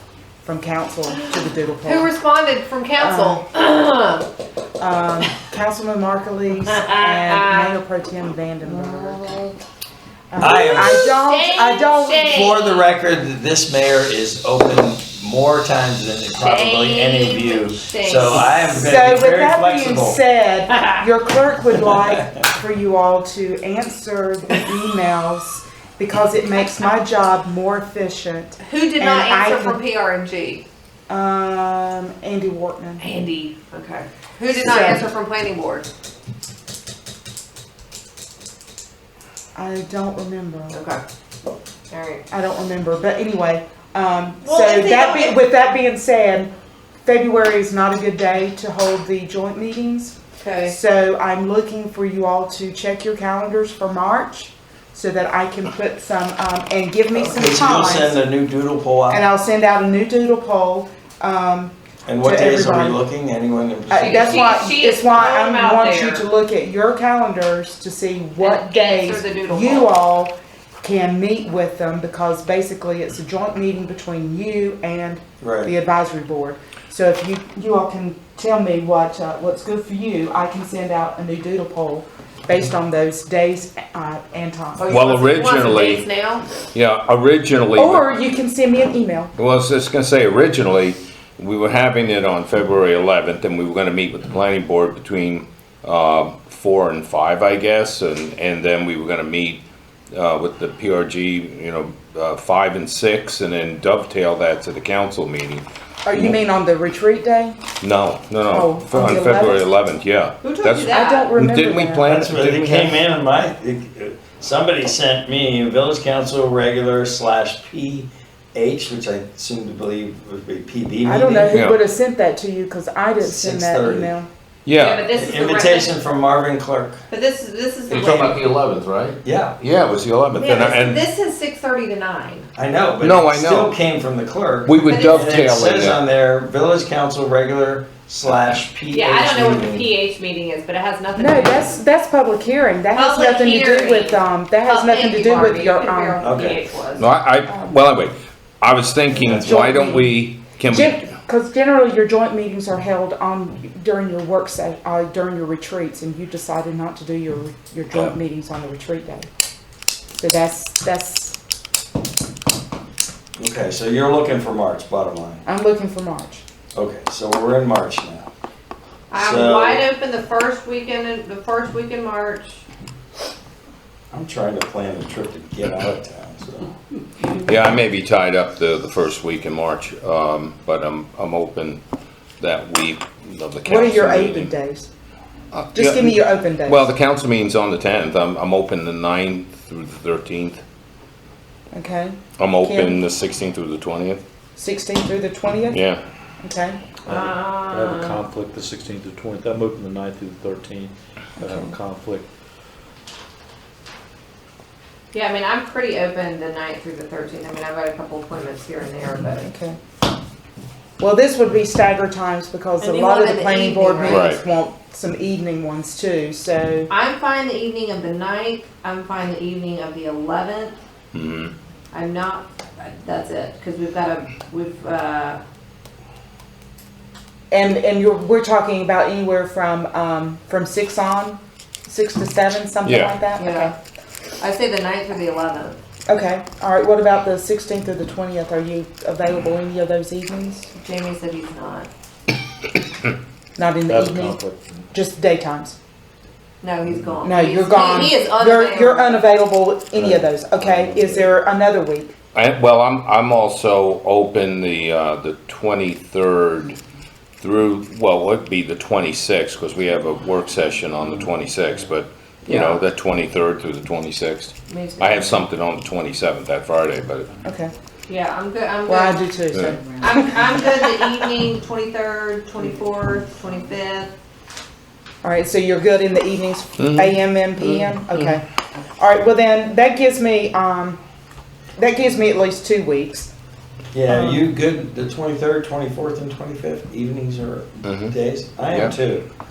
from council to the doodle Who poll. responded from council? Um, Councilman Markleese and Mayor Pro Tem Vandenberg. Um, I am- I don't, I Shame, don't, shame. For the record, this mayor is open more times than probably any of you, Shame, so I am so gonna be with very that being flexible. said, your clerk would like for you all to answer the emails because it makes my job more efficient. Who did not And I answer can- from PRNG? Um, Andy Wortman. Andy. Okay. Who did not So- answer from planning board? I don't remember. Okay. All right. I don't remember, but anyway, um, so Well, if they that be, don't- with that being said, February is not a good day to hold the joint meetings. Okay. So I'm looking for you all to check your calendars for March so that I can put some, um, and give me some Because Uh, you'll send time. a new doodle poll And out, I'll send out a new doodle poll. Um, and what to days are we everybody. looking, anyone? in uh, particular? that's why, she is it's why throwing I them out want you there. to look at your calendars to see what And answer days the doodle you poll. all can meet with them because basically it's a joint meeting between you and the Right, advisory board. So if you, you all can tell me what, uh, what's good for you, I can send out a new doodle poll based on those days, uh, and Oh, times. you Well, want some- you want some originally- dates now? Yeah, originally, Or you can send me an email. well, I was just gonna say, originally, we were having it on February 11th, and we were gonna meet with the planning board between uh, four and five, I guess, and, and then we were gonna meet uh, with the PRG, you know, uh, five and six, and then dovetail that to the council meeting. Or you mean on the retreat day? No, Oh, no, no, on on the February 11th, yeah. Who told you That's- that? I don't remember Didn't we that. plan? that's where didn't they we came have- in, and my, it- uh, somebody sent me a village council regular slash PH, which I seem to believe would be PB meeting. I don't know who Yeah. would have sent that to you, cause I didn't send that 6:30. email. Yeah, but Yeah, this is the rec- Invitation from Marvin Clark, But this is this is the You're talking way- about the 11th, right? yeah, Yeah, it was the 11th, and, I- Man, and this, this is six thirty to nine. I know, but No, it I know. still came from the clerk. we would But it's- dovetail And in it says it. on there, village council regular slash E. PH. Yeah, I don't know what the meeting. E PH meeting is, but it has nothing. to No, do- that's, that's public hearing. That has Public nothing to do hearing. with, um, that has Oh, nothing thank to you, do Barbie. with You your, couldn't figure um, out what Okay. PH was. No, I, I, well, anyway, I was thinking, why don't we, can Gen- we, Cause generally your joint meetings are held on, during your work se- uh, during your retreats and you decided not to do your, your joint meetings on the retreat day. So that's, that's, Okay, so you're looking for March, bottom line. I'm looking for March. Okay, so we're in March now. I'm So- wide open the first weekend, in- the first week in March. I'm trying to plan a trip to get out of town, so. yeah, I may be tied up the, the first week in March, um, but I'm, I'm open that week of the council meeting. What are your open days? Uh, Just yeah, give me your open days. Well, the council meeting's on the tenth, I'm, I'm open the 9th through the thirteenth, Okay, I'm open the sixteenth through the twentieth, sixteenth through the twentieth, yeah. okay? I have a- I have a Uh, conflict the 16th to 20th. I'm open the 9th through the 13th. I have Okay. a conflict. Yeah, I mean, I'm pretty open the ninth through the thirteenth. I mean, I've got a couple appointments here and there, but. Okay. Well, this would be staggered times because a And you lot want of in the the planning evening, board right? meetings Right. want some evening ones too, so. I'm fine the evening of the ninth, I'm fine the evening of the eleventh, Mhm. I'm not, that's it, cause we've got a, we've, uh, And, and you're, we're talking about anywhere from, um, from six on, six to seven, something Yeah. like that? yeah. I say the ninth or the eleventh, Okay, okay, all right, what about the sixteenth or the twentieth, are you available any of those evenings? Jamie said he's not, Not in I the have a evening, conflict. just daytimes? no, he's gone. No, He's- you're gone. He he is You're, you're unavailable. unavailable any of those, okay, is there another week? I, well, I'm, I'm also open the, uh, the twenty-third through, well, it'd be the twenty-sixth, because we have a work session on the twenty-sixth, but, you know, the twenty-third through the twenty-sixth. Me too. I have something on the twenty-seventh, that Friday, but, Okay, Yeah, I'm good, I'm well, I good, do too, so. I'm, I'm good the evening, twenty-third, twenty-fourth, twenty-fifth, All right, so you're good in the evenings, AM and PM? Okay. All right, well then, that gives me, um, that gives me at least two weeks. Yeah, Um, you good, the twenty-third, twenty-fourth, and twenty-fifth, evenings or Mhm. days? I Yeah. am too.